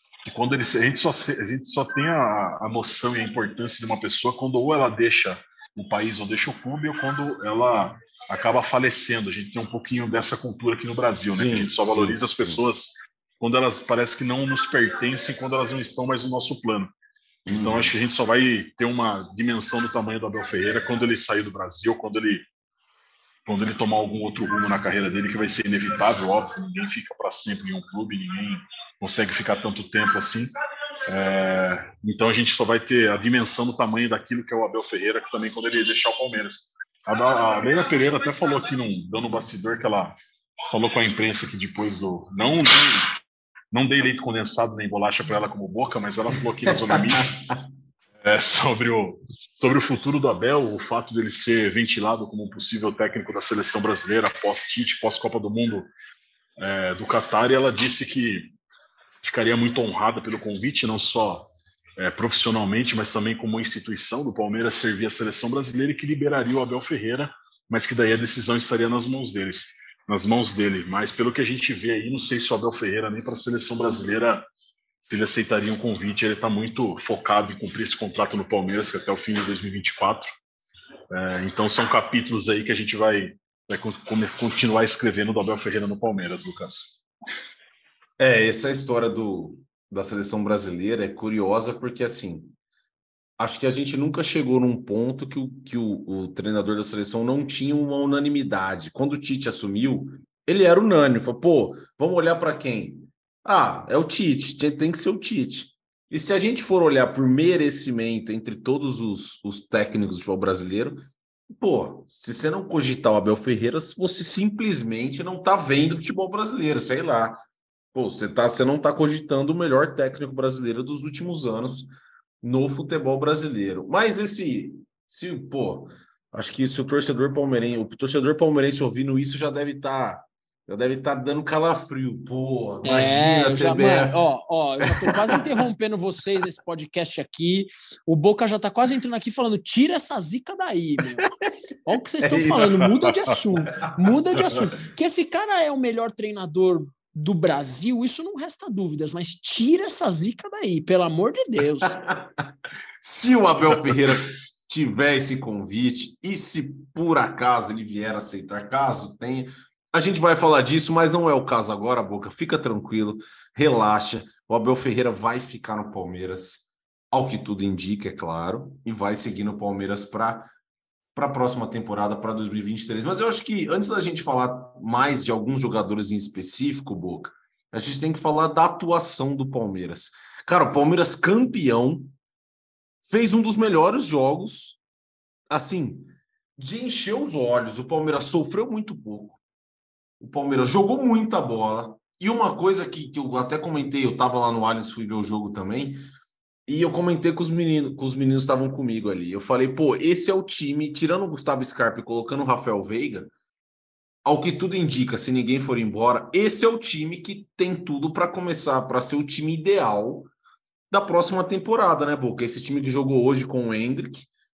que quando ele, a, gente só, a gente só tem a, a noção e a importância de uma pessoa quando ou ela deixa o país ou deixa o clube ou quando ela acaba falecendo. A gente tem um pouquinho dessa cultura aqui no Brasil, sim, né? Que a gente só valoriza sim, as pessoas sim. quando elas parece que não nos pertencem, quando elas não estão mais no nosso plano. Então, hum. acho que a gente só vai ter uma dimensão do tamanho do Abel Ferreira quando ele sair do Brasil, quando ele quando ele tomar algum outro rumo na carreira dele, que vai ser inevitável, óbvio, ninguém fica para sempre em um clube, ninguém consegue ficar tanto tempo assim. É, então a gente só vai ter a dimensão do tamanho daquilo que é o Abel Ferreira, que também quando ele deixar o Palmeiras. A, a Leila Pereira até falou aqui num dando bastidor que ela falou com a imprensa que depois do não não, não dei leite condensado nem bolacha para ela como boca, mas ela falou aqui na zona mista é, sobre o sobre o futuro do Abel, o fato dele ser ventilado como um possível técnico da seleção brasileira pós-Tite, pós-Copa do Mundo é, do Qatar, e ela disse que ficaria muito honrada pelo convite, não só é, profissionalmente, mas também como instituição do Palmeiras servir a seleção brasileira e que liberaria o Abel Ferreira, mas que daí a decisão estaria nas mãos deles, nas mãos dele. Mas pelo que a gente vê aí, não sei se o Abel Ferreira nem para a seleção brasileira se ele aceitaria um convite. Ele está muito focado em cumprir esse contrato no Palmeiras, que é até o fim de 2024. É, então, são capítulos aí que a gente vai, vai continuar escrevendo do Abel Ferreira no Palmeiras, Lucas. É, essa história do, da seleção brasileira é curiosa porque, assim, acho que a gente nunca chegou num ponto que o, que o, o treinador da seleção não tinha uma unanimidade. Quando o Tite assumiu, ele era unânime. Falou, pô, vamos olhar para quem? Ah, é o Tite, tem que ser o Tite. E se a gente for olhar por merecimento entre todos os, os técnicos do futebol brasileiro, pô, se você não cogitar o Abel Ferreira, você simplesmente não tá vendo futebol brasileiro, sei lá. Pô, você, tá, você não tá cogitando o melhor técnico brasileiro dos últimos anos no futebol brasileiro. Mas esse, se, pô, acho que se o torcedor palmeirense, o torcedor palmeirense ouvindo isso já deve estar tá já deve estar tá dando calafrio. Pô, imagina é, a CBF. Já, ó, ó, eu já tô quase interrompendo vocês nesse podcast aqui. O Boca já tá quase entrando aqui falando: tira essa zica daí, meu. Olha o que vocês estão é falando, muda de assunto. Muda de assunto. Que esse cara é o melhor treinador do Brasil, isso não resta dúvidas, mas tira essa zica daí, pelo amor de Deus. se o Abel Ferreira tiver esse convite e se por acaso ele vier aceitar, caso tenha, a gente vai falar disso, mas não é o caso agora, Boca. Fica tranquilo, relaxa. O Abel Ferreira vai ficar no Palmeiras, ao que tudo indica, é claro, e vai seguir no Palmeiras para para a próxima temporada, para 2023. Mas eu acho que antes da gente falar mais de alguns jogadores em específico, Boca, a gente tem que falar da atuação do Palmeiras. Cara, o Palmeiras campeão fez um dos melhores jogos, assim, de encher os olhos. O Palmeiras sofreu muito pouco o Palmeiras jogou muita bola. E uma coisa que, que eu até comentei, eu estava lá no Allianz, fui ver o jogo também, e eu comentei com os meninos, com os meninos estavam comigo ali. Eu falei, pô, esse é o time, tirando o Gustavo Scarpa e colocando o Rafael Veiga, ao que tudo indica, se ninguém for embora, esse é o time que tem tudo para começar, para ser o time ideal da próxima temporada, né, Boca? Esse time que jogou hoje com o Hendrick,